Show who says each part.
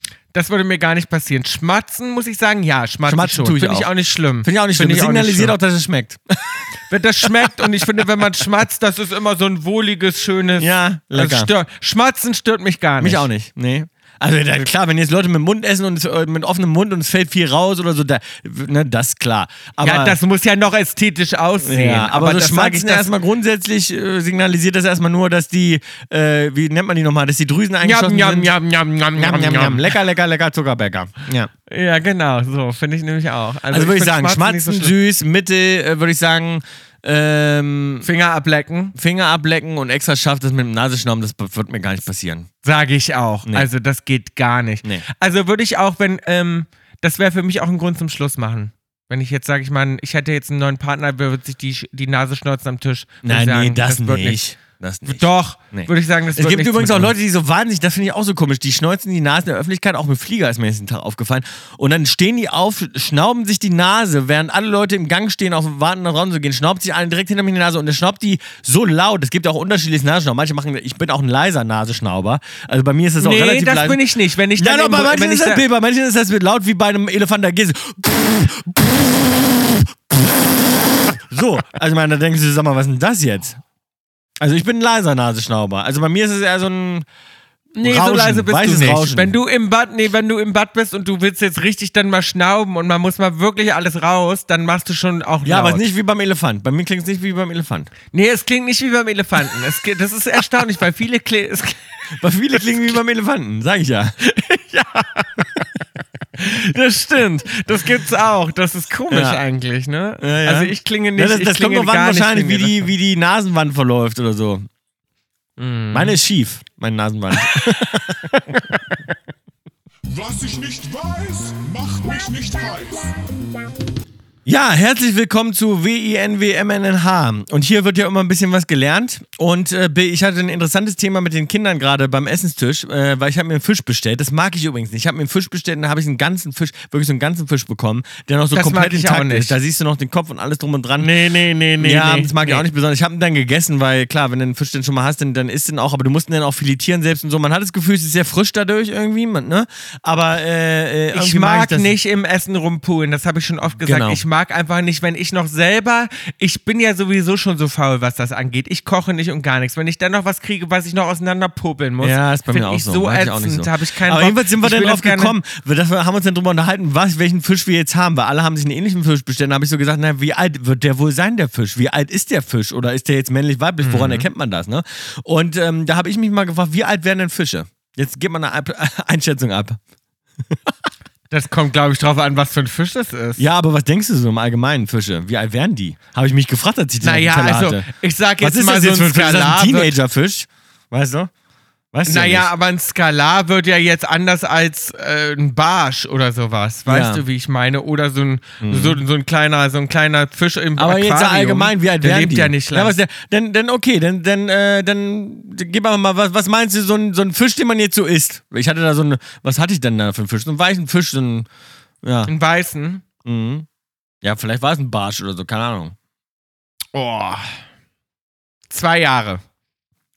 Speaker 1: Das würde mir gar nicht passieren. Schmatzen muss ich sagen, ja, schmatzen,
Speaker 2: Schmatzen
Speaker 1: schon.
Speaker 2: tue ich
Speaker 1: Finde ich
Speaker 2: auch.
Speaker 1: auch nicht schlimm.
Speaker 2: Finde ich auch nicht schlimm. Das
Speaker 1: ich auch nicht
Speaker 2: signalisiert
Speaker 1: schlimm.
Speaker 2: auch, dass es schmeckt.
Speaker 1: Wenn das schmeckt und ich finde, wenn man schmatzt, das ist immer so ein wohliges, schönes.
Speaker 2: Ja, lecker.
Speaker 1: Stört, Schmatzen stört mich gar nicht.
Speaker 2: Mich auch nicht, nee. Also da, klar, wenn jetzt Leute mit dem Mund essen und es, äh, mit offenem Mund und es fällt viel raus oder so, da, ne, das ist klar. Aber,
Speaker 1: ja, das muss ja noch ästhetisch aussehen.
Speaker 2: ja, aber, so
Speaker 1: das mag ich
Speaker 2: Schmatzen erstmal grundsätzlich äh, signalisiert das erstmal nur, dass die, äh, wie nennt man die nochmal, dass die Drüsen eingeschossen
Speaker 1: njam,
Speaker 2: sind.
Speaker 1: njam, njam, njam,
Speaker 2: Njam, njam,
Speaker 1: njam,
Speaker 2: njam. Lecker, lecker, lecker Zuckerbäcker. Ja.
Speaker 1: Ja, genau, so finde ich nämlich auch.
Speaker 2: Also, würde ich
Speaker 1: find
Speaker 2: sagen,
Speaker 1: Schmatzen so
Speaker 2: süß, Mitte äh, würde ich sagen, ähm,
Speaker 1: Finger ablecken,
Speaker 2: Finger ablecken und extra scharf das mit dem Nasenschnauben, das wird mir gar nicht passieren.
Speaker 1: sage ich auch.
Speaker 2: Nee.
Speaker 1: Also das geht gar nicht.
Speaker 2: Nee.
Speaker 1: Also würde ich auch, wenn, ähm, das wäre für mich auch ein Grund zum Schluss machen. Wenn ich jetzt sage, ich meine, ich hätte jetzt einen neuen Partner, wird sich die, die Nase schnauzen am Tisch. Würde
Speaker 2: Nein,
Speaker 1: sagen,
Speaker 2: nee, das,
Speaker 1: wird
Speaker 2: nicht. Das nicht.
Speaker 1: Doch,
Speaker 2: Nee.
Speaker 1: würde ich sagen, das
Speaker 2: Es gibt übrigens auch. Leute, die so wahnsinnig, das finde ich auch so komisch, die schneuzen die Nase in der Öffentlichkeit, auch mit Flieger ist mir jetzt den Tag aufgefallen. Und dann stehen die auf, schnauben sich die Nase, während alle Leute im Gang stehen, auf dem wartenden Raum zu gehen, schnaubt sich einen direkt hinter mir in die Nase und der schnaubt die so laut. Es gibt ja auch unterschiedliche Nasenschnauben. Manche machen, ich bin auch ein leiser Nasenschnauber. Also bei mir ist das auch
Speaker 1: Nee,
Speaker 2: relativ
Speaker 1: das
Speaker 2: leise.
Speaker 1: bin ich nicht. Wenn ich
Speaker 2: Ja,
Speaker 1: dann
Speaker 2: doch,
Speaker 1: im-
Speaker 2: bei manchen
Speaker 1: wenn
Speaker 2: ist
Speaker 1: ich
Speaker 2: das bei manchen ist das laut wie bei einem Elefant, da geht So, also ich meine, da denkst du, sag mal, was ist denn das jetzt? Also ich bin ein leiser Nasenschnauber. Also bei mir ist es eher so ein
Speaker 1: Nee, so
Speaker 2: Rauschen,
Speaker 1: leise bist du nicht.
Speaker 2: Rauschen.
Speaker 1: Wenn du im Bad, nee, wenn du im Bad bist und du willst jetzt richtig dann mal schnauben und man muss mal wirklich alles raus, dann machst du schon auch
Speaker 2: Ja,
Speaker 1: laut.
Speaker 2: aber nicht wie beim Elefant. Bei mir klingt es nicht wie beim Elefant.
Speaker 1: Nee, es klingt nicht wie beim Elefanten. Es, das ist erstaunlich, weil viele kli- es,
Speaker 2: Bei viele klingen wie beim Elefanten, sag ich ja.
Speaker 1: Das stimmt. Das gibt's auch. Das ist komisch
Speaker 2: Ja.
Speaker 1: eigentlich, ne?
Speaker 2: Ja, ja.
Speaker 1: Also ich klinge nicht.
Speaker 2: Ja, das das kommt
Speaker 1: klinge gar nicht
Speaker 2: wahrscheinlich, wie die, wie die Nasenwand verläuft oder so.
Speaker 1: Mhm.
Speaker 2: Meine ist schief, meine Nasenwand.
Speaker 3: Was ich nicht weiß, macht mich nicht heiß.
Speaker 2: Ja, herzlich willkommen zu WINWMNH. Und hier wird ja immer ein bisschen was gelernt. Und äh, ich hatte ein interessantes Thema mit den Kindern gerade beim Essenstisch, äh, weil ich habe mir einen Fisch bestellt. Das mag ich übrigens nicht. Ich habe mir einen Fisch bestellt und da habe ich einen ganzen Fisch, wirklich so einen ganzen Fisch bekommen, der noch so
Speaker 1: Das
Speaker 2: komplett
Speaker 1: mag ich auch
Speaker 2: intakt ist. Da siehst du noch den Kopf und alles drum und dran.
Speaker 1: Nee, nee, nee, nee.
Speaker 2: ja,
Speaker 1: nee,
Speaker 2: das mag
Speaker 1: nee.
Speaker 2: ich auch nicht besonders. Ich habe ihn dann gegessen, weil klar, wenn du einen Fisch denn schon mal hast, dann, dann isst du ihn auch, aber du musst ihn dann auch filetieren selbst und so. Man hat das Gefühl, es ist sehr frisch dadurch irgendwie, ne? Aber äh, äh,
Speaker 1: Ich
Speaker 2: irgendwie
Speaker 1: mag
Speaker 2: das
Speaker 1: nicht im Essen rumpulen, das habe ich schon oft gesagt.
Speaker 2: Genau.
Speaker 1: Ich mag einfach nicht, wenn ich noch selber, ich bin ja sowieso schon so faul, was das angeht. Ich koche nicht und gar nichts. Wenn ich dann noch was kriege, was ich noch auseinanderpopeln muss,
Speaker 2: Ja, ist bei mir auch
Speaker 1: ich
Speaker 2: so.
Speaker 1: so
Speaker 2: Mag ich auch nicht
Speaker 1: ätzend,
Speaker 2: so.
Speaker 1: habe ich keinen
Speaker 2: Aber
Speaker 1: Bock.
Speaker 2: jedenfalls sind wir dann drauf gekommen. Wir haben uns dann drüber unterhalten, was, welchen Fisch wir jetzt haben, weil alle haben sich einen ähnlichen Fisch bestellt. Da habe ich so gesagt, na, wie alt wird der wohl sein, der Fisch? Wie alt ist der Fisch? Oder ist der jetzt männlich, weiblich?
Speaker 1: Mhm.
Speaker 2: Woran erkennt man das, ne? Und ähm, da habe ich mich mal gefragt, wie alt werden denn Fische? Jetzt gib mal eine Einschätzung ab.
Speaker 1: Das kommt, glaube ich, drauf an, was für ein Fisch das ist.
Speaker 2: Ja, aber was denkst du so im Allgemeinen, Fische? Wie alt werden die? Habe ich mich gefragt, als ich den
Speaker 1: Naja,
Speaker 2: auf dem Teller
Speaker 1: also,
Speaker 2: hatte.
Speaker 1: ich sag
Speaker 2: Was
Speaker 1: jetzt
Speaker 2: ist
Speaker 1: mal
Speaker 2: das
Speaker 1: so
Speaker 2: jetzt für
Speaker 1: ein Skalar.
Speaker 2: ein Teenagerfisch? Weißt du? Weißt
Speaker 1: Naja,
Speaker 2: nicht.
Speaker 1: aber ein Skalar wird ja jetzt anders als äh, ein Barsch oder sowas. Weißt
Speaker 2: Ja. Mhm.
Speaker 1: du, wie ich meine? Oder so ein, so, so ein kleiner, so ein kleiner Fisch im
Speaker 2: Aber
Speaker 1: Aquarium.
Speaker 2: jetzt allgemein, wie alt
Speaker 1: der lebt
Speaker 2: die?
Speaker 1: ja nicht
Speaker 2: Ja,
Speaker 1: lang.
Speaker 2: was der, denn, denn okay, dann, dann, äh, dann gib aber mal, was, was meinst du, so ein, so ein Fisch, den man jetzt so isst? Ich hatte da so eine, was hatte ich denn da für einen Fisch? So einen weichen Fisch, so ein, ja,
Speaker 1: Einen weißen.
Speaker 2: mhm. ja, vielleicht war es ein Barsch oder so, keine Ahnung.
Speaker 1: Oh. Zwei Jahre.